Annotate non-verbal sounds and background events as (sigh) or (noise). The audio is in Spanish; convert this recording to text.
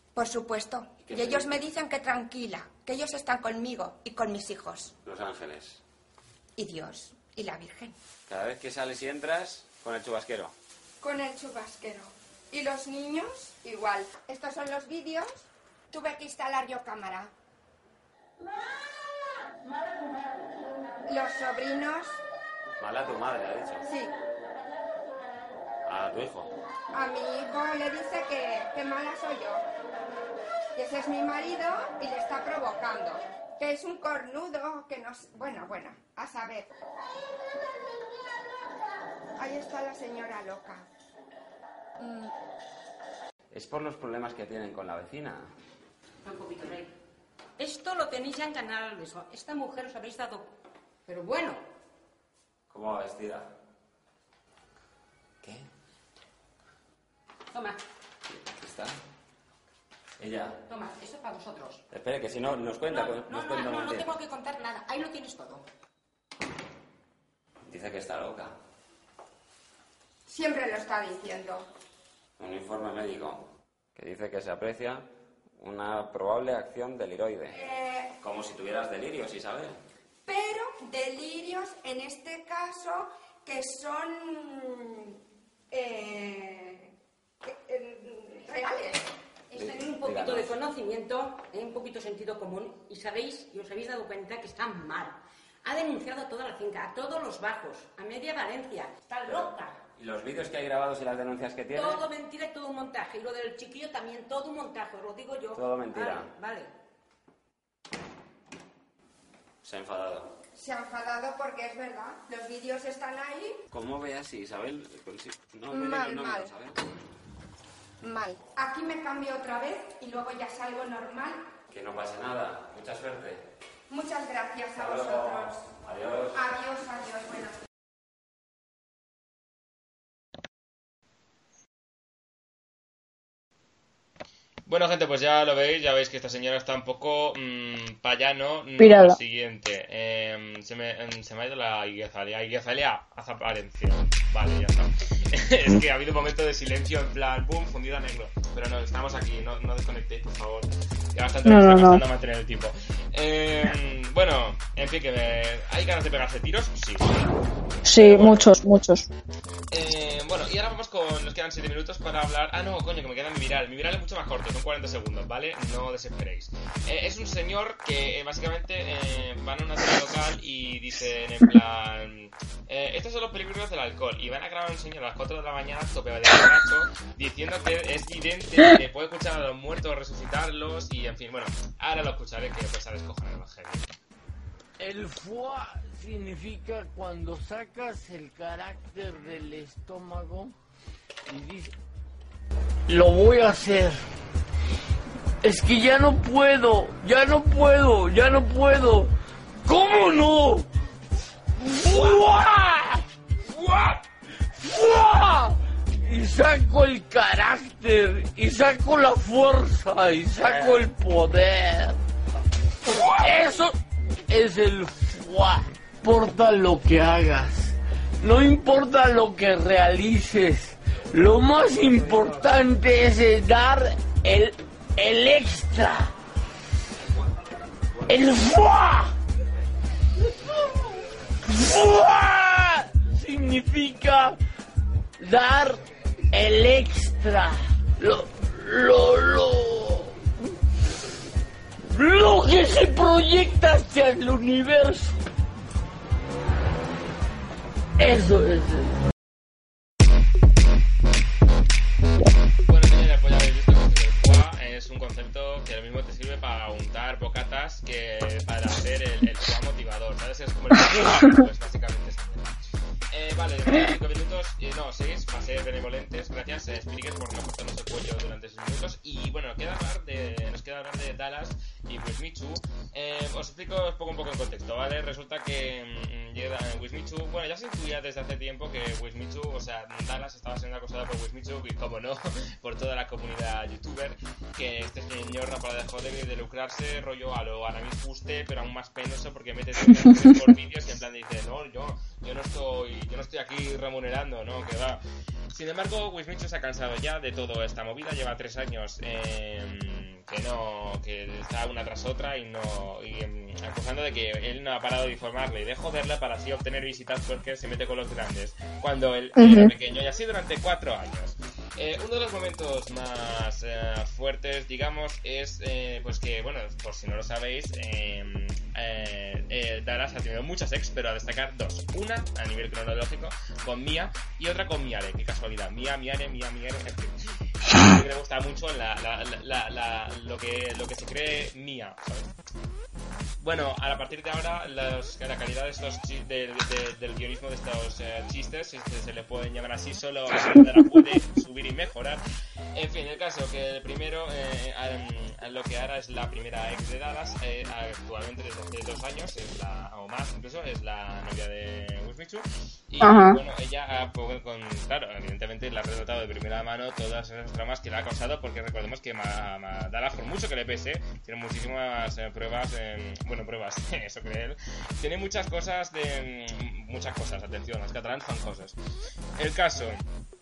Por supuesto. ¿Qué Y ellos me dicen que tranquila, que ellos están conmigo y con mis hijos. Los ángeles. Y Dios y la Virgen. Cada vez que sales y entras, con el chubasquero. Con el chubasquero. Y los niños, igual. Estos son los vídeos. Tuve que instalar yo cámara. Los sobrinos, Mala tu madre, ha dicho. sí. A tu hijo. A mi hijo le dice que, que mala soy yo. Que ese es mi marido y le está provocando. Que es un cornudo, que nos... Bueno, bueno, a saber. Ahí está la señora loca. Es por los problemas que tienen con la vecina. Un poquito, Rey. Esto lo tenéis ya en Canal Beso. Esta mujer os habéis dado... Pero bueno, ¿Cómo va vestida? ¿Qué? toma, Aquí está. Ella. toma, esto es para vosotros. Espere, que si no nos cuenta, No, pues, no, nos no, cuenta no, tengo que contar nada. Ahí lo tienes todo. Dice que está loca. Siempre lo está diciendo. Un informe médico que dice que se aprecia una probable acción deliroide. Eh, Como si tuvieras delirios, Isabel. pero delirios en este caso que son eh, que- eh, reales. Es tener un poquito de conocimiento, eh, un poquito de sentido común y sabéis y os habéis dado cuenta que está mal. Ha denunciado a toda la finca, a todos los bajos, a media Valencia. Está loca. ¿Y los vídeos que hay grabados y las denuncias que tiene? Todo mentira y todo un montaje. Y lo del chiquillo también, todo un montaje, os lo digo yo. Todo mentira. Vale, vale. Se ha enfadado. Se ha enfadado porque es verdad. Los vídeos están ahí ¿Cómo ve así, Isabel? Consi- No, me Mal, digas no, mal. ¿sabes? Mal. Aquí me cambio otra vez y luego ya salgo normal. Que no pase nada. Mucha suerte. Muchas gracias a vosotros. Adiós. Adiós, adiós. Buenas Bueno, gente, pues ya lo veis, ya veis que esta señora está un poco mmm, payano. No, Pirada. Lo siguiente, em, se, me, em, se me ha ido la Iguezalia. Iguezalia, haz apariencia. Vale, ya está. (laughs) es que ha habido un momento de silencio, en plan, boom, fundido a negro. Pero no, estamos aquí, no, no desconectéis, por favor. Que bastante No, me está costando mantener el tiempo. Em, bueno, en fin, que me... ¿hay ganas de pegarse tiros? Sí. Sí, muchos, muchos. Eh, con. Nos quedan 7 minutos para hablar. Ah, no, coño, que me queda mi viral. Mi viral es mucho más corto, son 40 segundos, ¿vale? No desesperéis. Eh, es un señor que eh, básicamente eh, van a una tienda local y dicen en plan. eh, estos son los peligros del alcohol. Y van a grabar un señor a las 4 de la mañana, tope de borracho, diciendo que es vidente, que puede escuchar a los muertos, resucitarlos y en fin, bueno, ahora lo escucharé que pues a descojonar el evangelio. El foie significa cuando sacas el carácter del estómago lo voy a hacer. Es que ya no puedo, ya no puedo, ya no puedo. ¿Cómo no? ¡Fua! ¡Fua! ¡Fua! Y saco el carácter, y saco la fuerza, y saco el poder. Eso es el fuá. No importa lo que hagas, no importa lo que realices, lo más importante es el dar el, el extra. El fuá. Fuá significa dar el extra. Lo, lo, lo, lo que se proyecta hacia el universo. Eso es. (laughs) pues básicamente es eh, vale, 5 minutos, eh, no, 6, para ser benevolentes. Gracias, eh, Spirit, por no cortarnos el cuello durante 6 minutos. Y bueno, queda hablar de, nos queda hablar de Dallas y Wismichu. Eh, os explico, os pongo un poco en contexto, ¿vale? Resulta que mm, llega Wismichu, bueno, ya se intuía desde hace tiempo que Wismichu, o sea, Dallas estaba siendo acosada por Wismichu y, como no, (laughs) por toda la comunidad youtuber, que este señor no para de de lucrarse, rollo a lo Aramis Fuste, pero aún más penoso porque mete (laughs) por vídeos y en plan dice, no, yo, yo no estoy, yo no estoy aquí remunerando, no, que va. Sin embargo, Wismichu se ha cansado ya de toda esta movida, lleva tres años em, que no, que está una tras otra y no, y em, acusando de que él no ha parado de informarle y de joderle para así obtener visitas porque se mete con los grandes, cuando pequeño y así durante cuatro años. Eh, uno de los momentos más eh, fuertes, digamos, es eh, pues que, bueno, por si no lo sabéis, eh, Dallas ha tenido muchas ex, pero a destacar dos. Una a nivel cronológico con Mia y otra con Miare, qué casualidad. Mia, Miare, Mia, Miare, en fin. A mí me gusta mucho la, la, la, la- la- lo, que, lo que se cree Mia, ¿sabes? Bueno, a partir de ahora, los- la calidad de estos de- de- del guionismo de estos eh, chistes, si es que se le pueden llamar así, solo la puede subir y mejorar. En fin, el caso que el primero, eh, lo que ahora es la primera ex de Dallas, eh, actualmente desde hace dos años, es la, o más incluso, es la novia de Wismichu. Y Ajá. bueno, ella ha, pues, con, claro, evidentemente le ha relatado de primera mano todas esas tramas que le ha causado, porque recordemos que Ma- Ma- Dallas, por mucho que le pese, tiene muchísimas eh, pruebas, em, bueno, pruebas, (laughs) eso cree él, tiene muchas cosas de, mm, muchas cosas, atención, los catalanes son cosas. El caso,